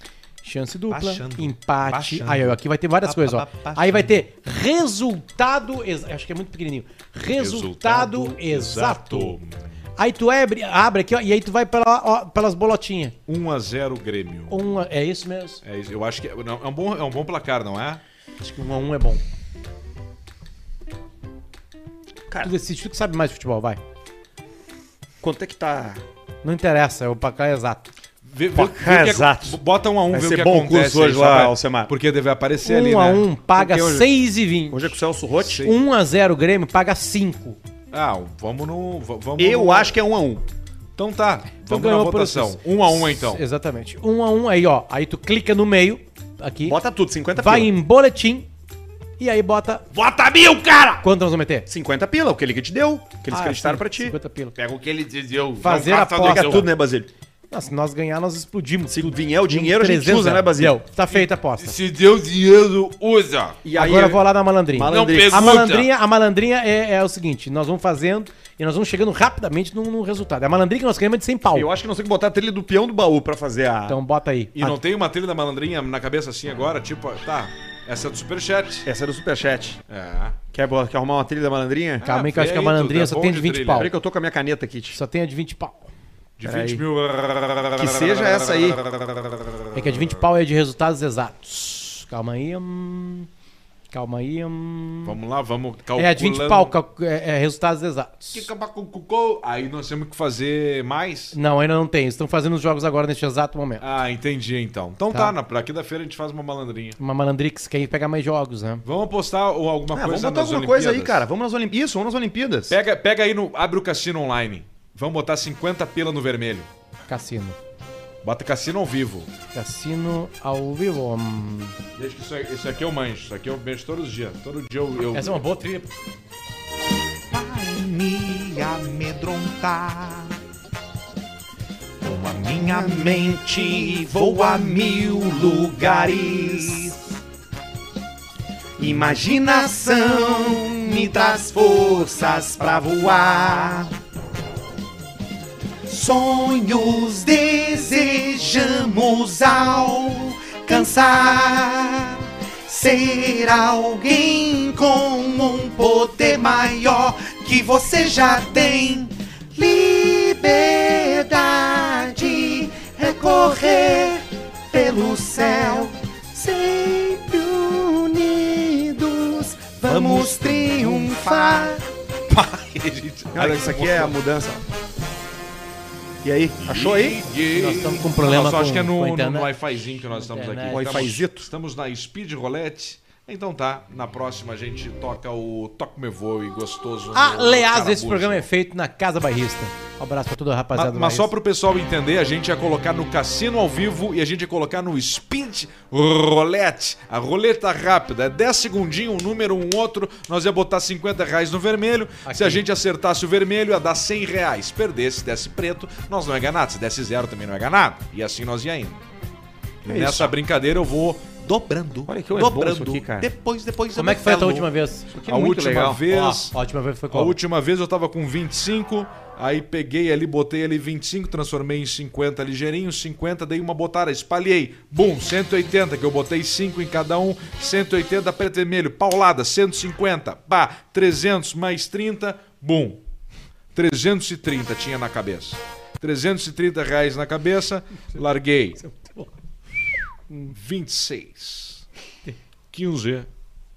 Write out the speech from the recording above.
Chance dupla, Baixando. empate. Baixando. Aí, ó, aqui vai ter várias Ba- coisas, ó. ba- ba- Aí vai ter resultado. ex- Acho que é muito pequenininho. Resultado, exato. Aí tu abre, abre aqui, ó, e aí tu vai pela, ó, pelas bolotinhas. 1x0 Grêmio. Um, é isso mesmo. É isso, eu acho que é, não, é um bom, é um bom placar, não é? Acho que um a um é bom. Cara. tu decide, tu que sabe mais de futebol, vai. Quanto é que tá? Não interessa, é o placar exato. Vê, vê- Pô, vê o que é- exato. Bota 1x1, Vai vê ser o que bom acontece. curso hoje aí, lá, só pra- Alcemar. Porque deve aparecer ali, Um né? a um paga Porque hoje- 6,20. Hoje é com o Celso Rotti. 1 a 0 Grêmio paga 5. Ah, vamos no... va- Vamos Eu no- acho que é um a um. Então tá, Então vamos na ganhou por votação. esses- 1x1 então. Exatamente. 1 a 1 aí, ó. Aí tu clica no meio aqui, Bota tudo, 50 vai pila. em boletim e aí bota Bota mil, cara! quanto nós vamos meter? 50 pila, o que ele que te deu, o que eles Ah, acreditaram sim, pra ti. 50 pila. Pega o que ele dizia. Fazer a Pega aposta. tudo, né, Basílio? Não, se nós ganhar, nós explodimos. Se vier o dinheiro, a gente 300 usa, né, reais. Basílio? Deu. Tá feita a aposta. Se deu dinheiro, usa. E é Agora eu vou lá na malandrinha. Malandrinha. A malandrinha, a malandrinha é, é o seguinte, nós vamos fazendo e nós vamos chegando rapidamente num, num resultado. A malandrinha que nós queremos é de 100 pau. Eu acho que nós temos que botar a trilha do peão do baú pra fazer a. Então bota aí. E não tem uma trilha da malandrinha na cabeça assim agora? Tipo, tá, essa é do Superchat. Essa é do Superchat. É. Quer, bo- quer arrumar uma trilha da malandrinha? Calma aí que eu acho que a feito, malandrinha tá só bom tem de de 20 trilha. pau. Peraí que eu tô com a minha caneta aqui, tio. Só tem a de 20 pau. De Peraí. 20 mil. Que seja essa aí. É que a Ah. de 20 pau é de resultados exatos. Calma aí. hum. Calma aí. hum. Vamos lá, vamos calcular. É a de 20 pau, cal- é, é resultados Que exatos. acabar com o cucô. Aí nós temos que fazer mais. Não, ainda não tem. Estão fazendo os jogos agora neste exato momento. Ah, entendi então. Então tá, Tá. na, pra quinta-feira a gente faz uma malandrinha. Uma malandrix quer ir pegar mais jogos, né? Vamos apostar ou alguma Ah, coisa vamos botar nas alguma coisa aí, Olimpíadas? cara. Vamos nas Olimpíadas. Isso, vamos nas Olimpíadas. Pega, pega aí no. Abre o cassino online. Vamos botar 50 pila no vermelho. Cassino. Bota cassino ao vivo. Cassino ao vivo. hum. Deixa que isso, aí- isso aqui eu manjo. Isso aqui eu mexo todos os dias. Todo dia eu. eu- Essa é uma boa trilha. vai me amedrontar. Com a minha mente vou a mil lugares. Imaginação me traz forças pra voar. Sonhos desejamos alcançar. Ser alguém com um poder maior que você já tem. Liberdade é correr pelo céu, sempre unidos vamos triunfar. Olha, isso aqui é a mudança. E aí? Achou aí? Nós estamos com problema Não, só acho com- que é com no, a no internet. Wi-Fizinho que nós estamos aqui. Internet. Estamos- Wi-Fizito. Estamos na Speed Roulette. Então tá, na próxima a gente toca o Toque Me Voe gostoso. no Ah, Aliás, Carabujo. esse programa é feito na Casa Barrista. Um abraço pra toda a rapaziada Mas, do mas só Barrista. pro pessoal entender, a gente ia colocar no cassino ao vivo e a gente ia colocar no Speed Roulette. A roleta rápida. É 10 segundinhos, um número, um outro. Nós ia botar 50 reais no vermelho. Se a gente acertasse o vermelho, ia dar 100 reais. Perdesse, desse preto, nós não ia ganhar nada. Se desse zero, também não ia ganhar nada. E assim nós ia indo. E nessa brincadeira eu vou Dobrando, Olha que é bom isso dobrando. aqui, cara. Depois, depois Como é que foi a tua última vez? Que a muito última legal. vez. Ó, a última vez foi A qual? última vez eu tava com 25, aí peguei ali, botei ali 25, transformei em 50 ligeirinho, 50, dei uma botada, espalhei. Bum, 180, que eu botei 5 em cada um, 180 preto e vermelho, paulada, 150, pá, 300 mais 30, bum. 330 tinha na cabeça. 330 reais na cabeça, larguei. 26. 15.